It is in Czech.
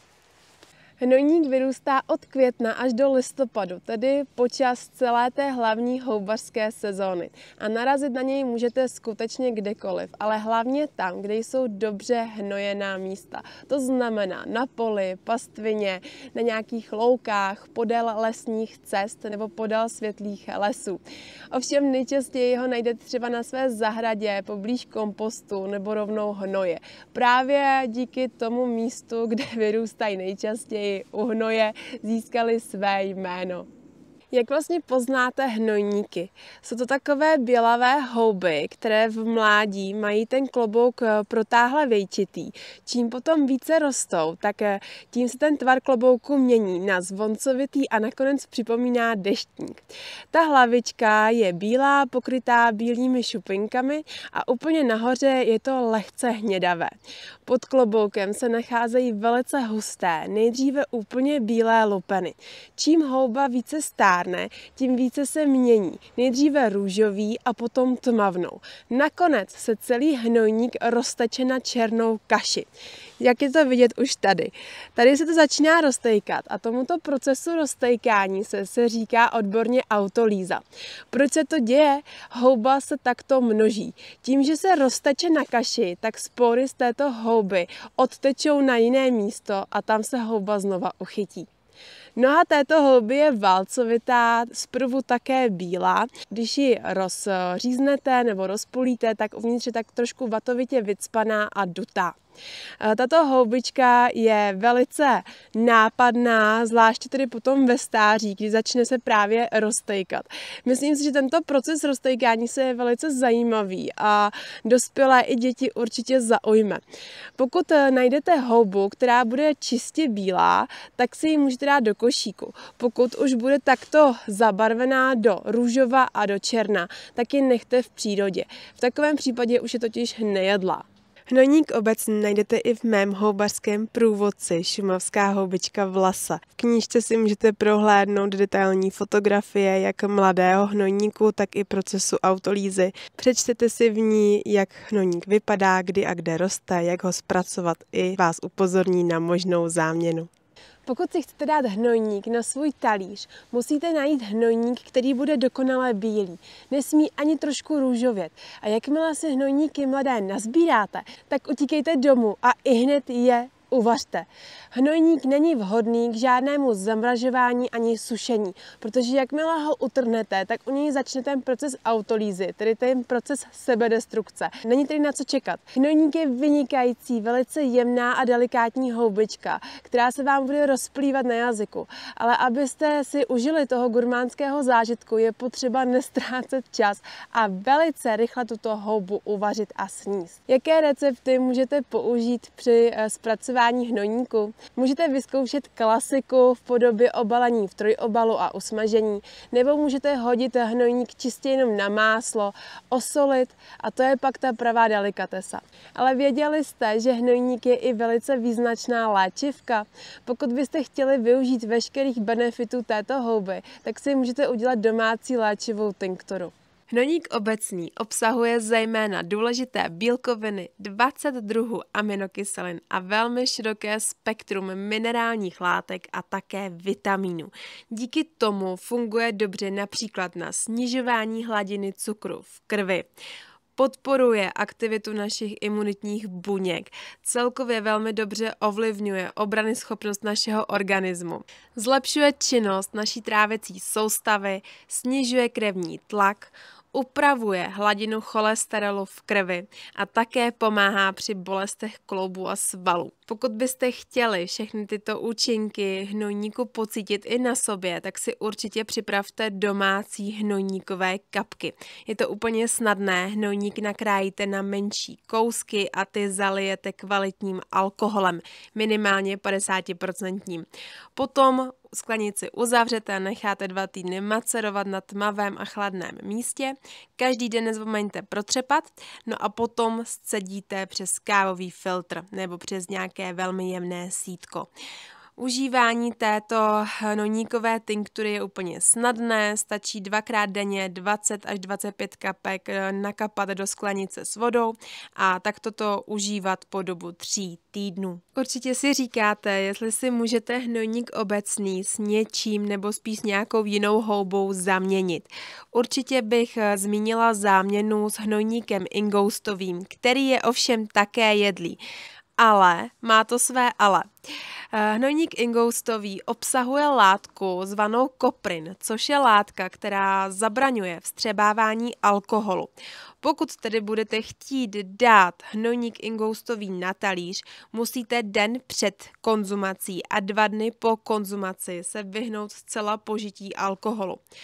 Hnojník vyrůstá od května až do listopadu, tedy počas celé té hlavní houbařské sezóny. A narazit na něj můžete skutečně kdekoliv, ale hlavně tam, kde jsou dobře hnojená místa. To znamená na poli, pastvině, na nějakých loukách, podél lesních cest nebo podél světlých lesů. Ovšem nejčastěji ho najdete třeba na své zahradě, poblíž kompostu nebo rovnou hnoje. Právě díky tomu místu, kde vyrůstají nejčastěji, u hnoje získali své jméno. Jak vlastně poznáte hnojníky? Jsou to takové bělavé houby, které v mládí mají ten klobouk eh, protáhle vejčitý. Čím potom více rostou, tak eh, tím se ten tvar klobouku mění na zvoncovitý a nakonec připomíná deštník. Ta hlavička je bílá, pokrytá bílými šupinkami a úplně nahoře je to lehce hnědavé. Pod kloboukem se nacházejí velice husté, nejdříve úplně bílé lupeny. Čím houba více stá, stárne, tím více se mění. Nejdříve růžový a potom tmavnou. Nakonec se celý hnojník rozteče na černou kaši. Jak je to vidět už tady? Tady se to začíná roztejkat a tomuto procesu roztejkání se, se říká odborně autolíza. Proč se to děje? Houba se takto množí. Tím, že se rozteče na kaši, tak spory z této houby odtečou na jiné místo a tam se houba znova uchytí. Noha této houby je válcovitá, zprvu také bílá. Když ji rozříznete nebo rozpolíte, tak uvnitř je tak trošku vatovitě vycpaná a dutá. Tato houbička je velice nápadná, zvláště tedy potom ve stáří, kdy začne se právě roztejkat. Myslím si, že tento proces roztejkání se je velice zajímavý a dospělé i děti určitě zaujme. Pokud eh, najdete houbu, která bude čistě bílá, tak si ji můžete dát do košíku. Pokud už bude takto zabarvená do růžova a do černa, tak ji nechte v přírodě. V takovém případě už je totiž nejedlá. Hnojník obecný najdete i v mém houbařském průvodci Šumavská houbička Vlasa. V knížce si můžete prohlédnout detailní fotografie jak mladého hnojníku, tak i procesu autolízy. Přečtete si v ní, jak hnojník vypadá, kdy a kde roste, jak ho zpracovat i vás upozorní na možnou záměnu. Pokud si chcete dát hnojník na svůj talíř, musíte najít hnojník, který bude dokonale bílý. Nesmí ani trošku růžovět. A jakmile si hnojníky mladé nazbíráte, tak utíkejte domů a i hned je uvařte. Hnojník není vhodný k žádnému zamražování ani sušení, protože jakmile ho utrhnete, tak u něj začne ten proces autolízy, tedy ten proces sebedestrukce. Není tedy na co čekat. Hnojník je vynikající, velice jemná a delikátní houbička, která se vám bude rozplývat na jazyku. Ale abyste si užili toho gurmánského zážitku, je potřeba nestrácet čas a velice rychle tuto houbu uvařit a sníst. Jaké recepty můžete použít při eh, zpracování zpracování hnojníku. Můžete vyzkoušet klasiku v podobě obalení v trojobalu a usmažení, nebo můžete hodit hnojník čistě jenom na máslo, osolit a to je pak ta pravá delikatesa. Ale věděli jste, že hnojník je i velice význačná léčivka? Pokud byste chtěli využít veškerých benefitů této houby, tak si můžete udělat domácí léčivou tinkturu. Hnoník obecný obsahuje zejména důležité bílkoviny, 20 druhů aminokyselin a velmi široké spektrum minerálních látek a také vitamínů. Díky tomu funguje dobře například na snižování hladiny cukru v krvi. Podporuje aktivitu našich imunitních buněk, celkově velmi dobře ovlivňuje obrany schopnost našeho organismu, zlepšuje činnost naší trávecí soustavy, snižuje krevní tlak, upravuje hladinu cholesterolu v krvi a také pomáhá při bolestech kloubů a svalů. Pokud byste chtěli všechny tyto účinky hnojníku pocítit i na sobě, tak si určitě připravte domácí hnojníkové kapky. Je to úplně snadné, hnojník nakrájíte na menší kousky a ty zalijete kvalitním alkoholem, minimálně 50%. Potom sklenici uzavřete a necháte dva týdny macerovat na tmavém a chladném místě. Každý den nezapomeňte protřepat, no a potom scedíte přes kávový filtr nebo přes nějaké velmi jemné sítko. Užívání této hnoníkové tinktury je úplně snadné, stačí dvakrát denně 20 až 25 kapek nakapat do sklenice s vodou a tak toto užívat po dobu tří týdnů. Určitě si říkáte, jestli si můžete hnojník obecný s něčím nebo spíš nějakou jinou houbou zaměnit. Určitě bych zmínila záměnu s hnojníkem ingoustovým, který je ovšem také jedlý ale, má to své ale. Eh, hnojník ingoustový obsahuje látku zvanou koprin, což je látka, která zabraňuje vstřebávání alkoholu. Pokud tedy budete chtít dát hnojník ingoustový na talíř, musíte den před konzumací a dva dny po konzumaci se vyhnout zcela požití alkoholu.